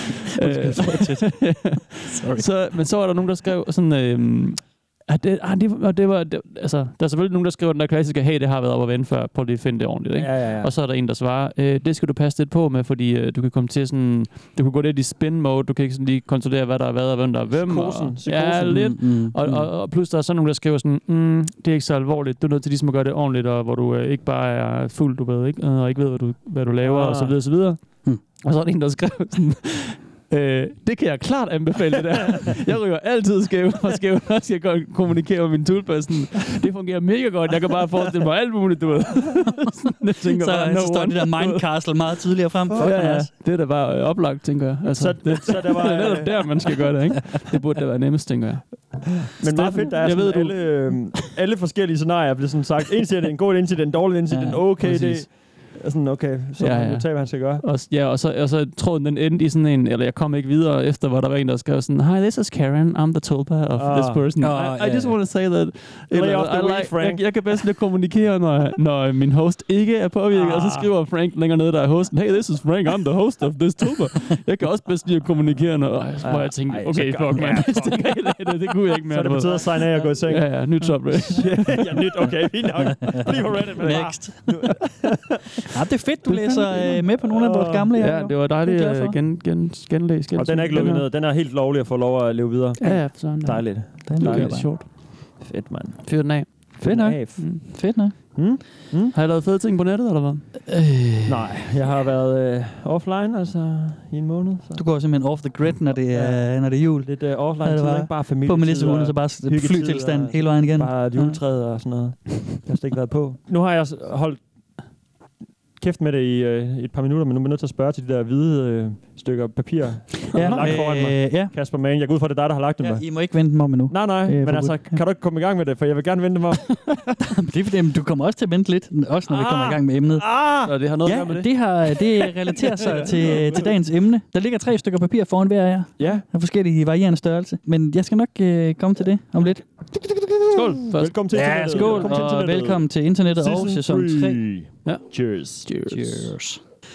Øh, Sorry. så, men så var der nogen, der skrev sådan... Øh, at det, ah, det, og det var, det, altså, der er selvfølgelig nogen, der skriver den der klassiske, hey, det har været op at vende før, prøv lige at finde det ordentligt. Ikke? Ja, ja, ja. Og så er der en, der svarer, øh, det skal du passe lidt på med, fordi øh, du kan komme til sådan, du kan gå lidt i spin mode, du kan ikke sådan lige kontrollere, hvad der er hvad og hvem der er hvem. Psykosen, og, psykosen. ja, lidt. Mm, mm, Og, og, og plus der er sådan nogen, der skriver sådan, mm, det er ikke så alvorligt, du er nødt til ligesom at gøre det ordentligt, og hvor du øh, ikke bare er fuld, du ved ikke, øh, og ikke ved, hvad du, hvad du laver, Ah. og så videre, og så videre. Hmm. Og så er der en, der skrev sådan, Øh, det kan jeg klart anbefale det der. Jeg ryger altid skæv og skæv, når jeg går- kommunikerer med min tulpa. Sådan, Det fungerer mega godt. Jeg kan bare forestille mig alt muligt, du ved. Sådan, jeg tænker så, bare, så står one det der knows. Mindcastle meget tidligere frem. Fuck, Ja, ja. nice. Det er da bare øh, oplagt, tænker jeg. Altså, Så- det, så der var, det er netop øh, der, man skal gøre det, ikke? Det burde da være nemmest, tænker jeg. Men meget fedt, der er jeg sådan ved, ved, du- alle, øh, alle forskellige scenarier, bliver sådan sagt. En siger, det er en god incident, en dårlig incident, Ja, ja, okay, præcis. det er sådan, okay, så Ja, ja, ja. ja. må tage, hvad han skal gøre. Og, s- ja, og så, og så tråden den endte i sådan en, eller jeg kom ikke videre efter, hvor der var en, der skrev sådan, Hi, this is Karen, I'm the tulpa of Ah. this person. Ah, I, I ja, just ja. want to say that. Lay off the weed, Frank. Jeg, jeg kan bedst lide at kommunikere, når, når min host ikke er påvirket, Ah. og så skriver Frank længere nede, der er hosten, Hey, this is Frank, I'm the host of this tulpa. jeg kan også bedst lide at kommunikere, når Ej, så må jeg tænke, Ah, Ej, så okay, gør- fuck, man. det, det, det kunne jeg ikke mere. Så er det du på ved. tide at signe af og gå i seng. Ja, ja, nyt top race. ja, nyt, okay, fint nok. Bliv på Reddit, men bare. Next. ja, det er fedt, du læser øh, med på nogle af vores gamle. Ja, Jacob. det var Det dejligt er jeg øh, glad at for. gen, gen, genlæse. Og den er ikke lukket ned. Den er helt lovlig at få lov at leve videre. Ja, ja, sådan. Dejligt. Den Det lukker er jeg lidt bare. sjovt. Fedt, mand. Fyr den af. Fedt nok. Af. Mm. Fedt nok. Hmm? Har I lavet fede ting på nettet, eller hvad? Øh, Nej, jeg har været øh, offline altså i en måned. Så. du går simpelthen off the grid, når det er, når det er jul. Lidt øh, offline, Ja, det tid, var- ikke bare familie. På min liste ugen, så bare hyggetid flytilstand og- hele vejen igen. Bare et juletræet og sådan noget. Jeg har slet ikke været på. Nu har jeg s- holdt kæft med det i øh, et par minutter, men nu er jeg nødt til at spørge til de der hvide øh, stykker papir. Ja, lagt foran mig. øh, ja. Kasper Mann, jeg går ud fra, det er dig, der har lagt dem ja, der. I må ikke vente dem om endnu. Nej, nej, øh, Øh, men forbudt. altså, kan du ikke komme i gang med det, for jeg vil gerne vente mig. Det er fordi, men du kommer også til at vente lidt, også når vi kommer i gang med emnet. ah! Så det har noget at Ja, gøre med det? det, har, det relaterer sig til, til dagens emne. Der ligger tre stykker papir foran hver af jer, Ja, af forskellige varierende størrelse. Men jeg skal nok øh, komme til det om lidt. Skål først. velkommen til internettet. Skål, velkommen til og internettet. velkommen til internettet Season og sæson 3. three. Ja. Cheers. Cheers.